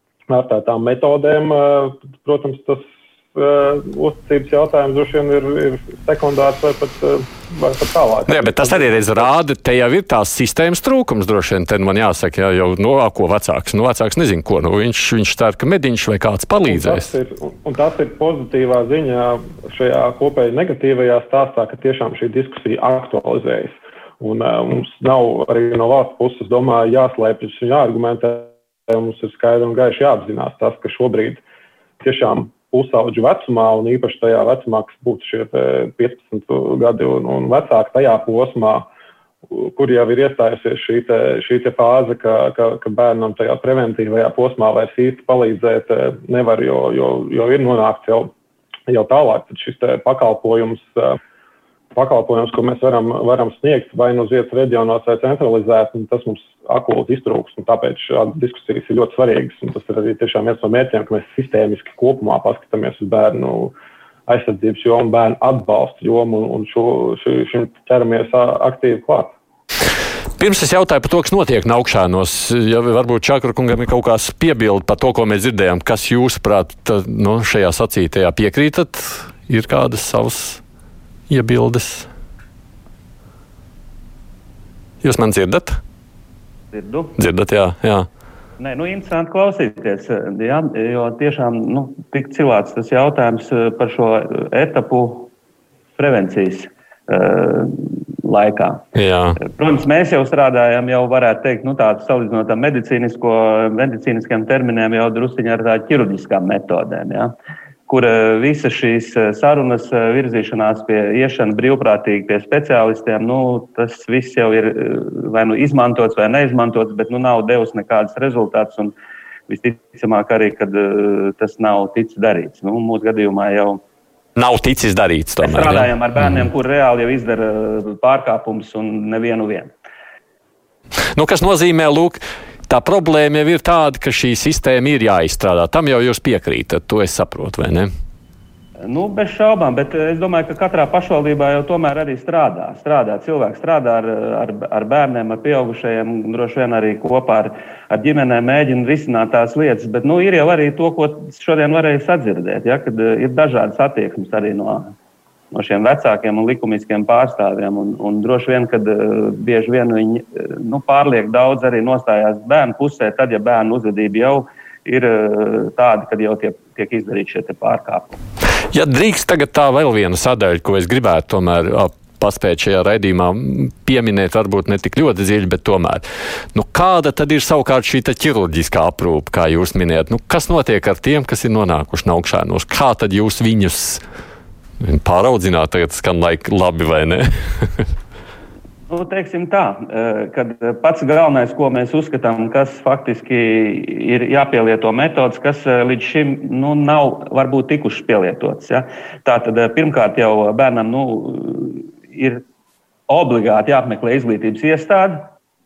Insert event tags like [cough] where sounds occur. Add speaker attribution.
Speaker 1: vērtētām metodēm. Protams, tas uzticības jautājums droši vien ir, ir sekundārs vai pat, uh, vai pat tālāk.
Speaker 2: Jā, bet tas arī reiz rāda, te jau ir tās sistēmas trūkums droši vien. Te man jāsaka, jā, jau no nu, ko vecāks. Nu, vecāks nezin, ko. Nu, viņš, viņš cer, ka mediņš vai kāds palīdzēs.
Speaker 1: Un tas, ir, un tas ir pozitīvā ziņā šajā kopēji negatīvajā stāstā, ka tiešām šī diskusija aktualizējas. Un, uh, mums nav arī no valsts puses, domāju, jāslēpjas un jāargumentē. Mums ir skaidri un gaiši jāapzinās tas, ka šobrīd tiešām pusauģu vecumā, un īpaši tajā vecumā, kas būtu šie 15 gadi un, un vecāki, tajā posmā, kur jau ir iestājusies šī, te, šī te fāze, ka, ka, ka bērnam tajā preventīvajā posmā vairs īsti palīdzēt nevar, jo, jo, jo ir nonākts jau, jau tālāk. Šis pakalpojums uh, pakalpojums, ko mēs varam, varam sniegt vai nu uz vietas reģionos vai centralizēt, tas mums akūti iztrūks. Tāpēc šādas diskusijas ir ļoti svarīgas. Tas ir arī viens no mērķiem, ka mēs sistēmiski kopumā paskatāmies uz bērnu aizsardzības jomu, bērnu atbalstu jomu un, un šo, šo, šim ķeramies aktīvi klāt.
Speaker 2: Pirms es jautāju par to, kas notiek Naukšanos, ja varbūt Čakrukungam ir kaut kāds piebildi par to, ko mēs dzirdējām, kas jūsuprāt nu, šajā sacītajā piekrītat, ir kādas savas iebildes. Jūs man dzirdat?
Speaker 3: Dzirdu.
Speaker 2: Dzirdat, jā. jā.
Speaker 3: Nē, nu, interesanti klausīties. Jā, jo tiešām nu, tik cilvēks tas jautājums eh, par šo etapu prevencijas uh, laikā.
Speaker 2: Jā.
Speaker 3: Protams, mēs jau strādājam, jau varētu teikt, nu, tādu salīdzinot ar medicīniskiem terminiem, jau druskuļi ar tādām ķirurģiskām metodēm. Jā. Kur visas šīs eh, sarunas eh, virzīšanās pie iešana brīvprātīgi pie speciālistiem, nu, tas viss jau ir eh, vai nu izmantots vai neizmantots, bet nu, nav devis nekādas rezultātus. Un visticamāk arī, ka tas nav ticis darīts. Nu, mūsu gadījumā jau
Speaker 2: nav ticis darīts. Tomēr,
Speaker 3: mēs strādājam ja? ar bērniem, mm. kur reāli jau izdara pārkāpumus un nevienu vienu.
Speaker 2: Nu, kas nozīmē, lūk, Tā problēma jau ir tāda, ka šī sistēma ir jāizstrādā. Tam jau jūs piekrītat, to es saprotu, vai ne?
Speaker 3: Nu, bez šaubām, bet es domāju, ka katrā pašvaldībā jau tomēr arī strādā. strādā. Cilvēks strādā ar, ar, ar bērniem, ar pieaugušajiem, droši vien arī kopā ar, ar ģimenēm mēģina risināt tās lietas. Bet nu, ir jau arī to, ko šodien varēja sadzirdēt, ja, kad ir dažādas attieksmes arī no, no šiem vecākiem un likumiskiem pārstāvjiem. Un, un droši vien, ka uh, eh, bieži vien viņi uh, nu, pārlieku daudz arī nostājās bērnu pusē, tad, ja bērnu uzvedība jau ir uh, tāda, kad jau tiek, tiek izdarīti šie pārkāpumi.
Speaker 2: Ja drīkst tagad tā vēl viena sadaļa, ko es gribētu tomēr paspēt šajā raidījumā pieminēt, varbūt ne tik ļoti dziļi, bet tomēr. Nu, kāda tad ir savukārt šī ķirurģiskā aprūpe, kā jūs minējat? Nu, kas notiek ar tiem, kas ir nonākuši augšānos? Kā tad jūs viņus pāraudzināt, tagad skan laika labi vai ne? [laughs]
Speaker 3: Nu, teiksim tā, eh, kad pats galvenais, ko mēs uzskatām, kas faktiski ir jāpielieto metodas, kas eh, līdz šim nu, nav varbūt tikušas pielietotas. Ja? Tātad eh, pirmkārt jau bērnam nu, ir obligāti jāapmeklē izglītības iestāde,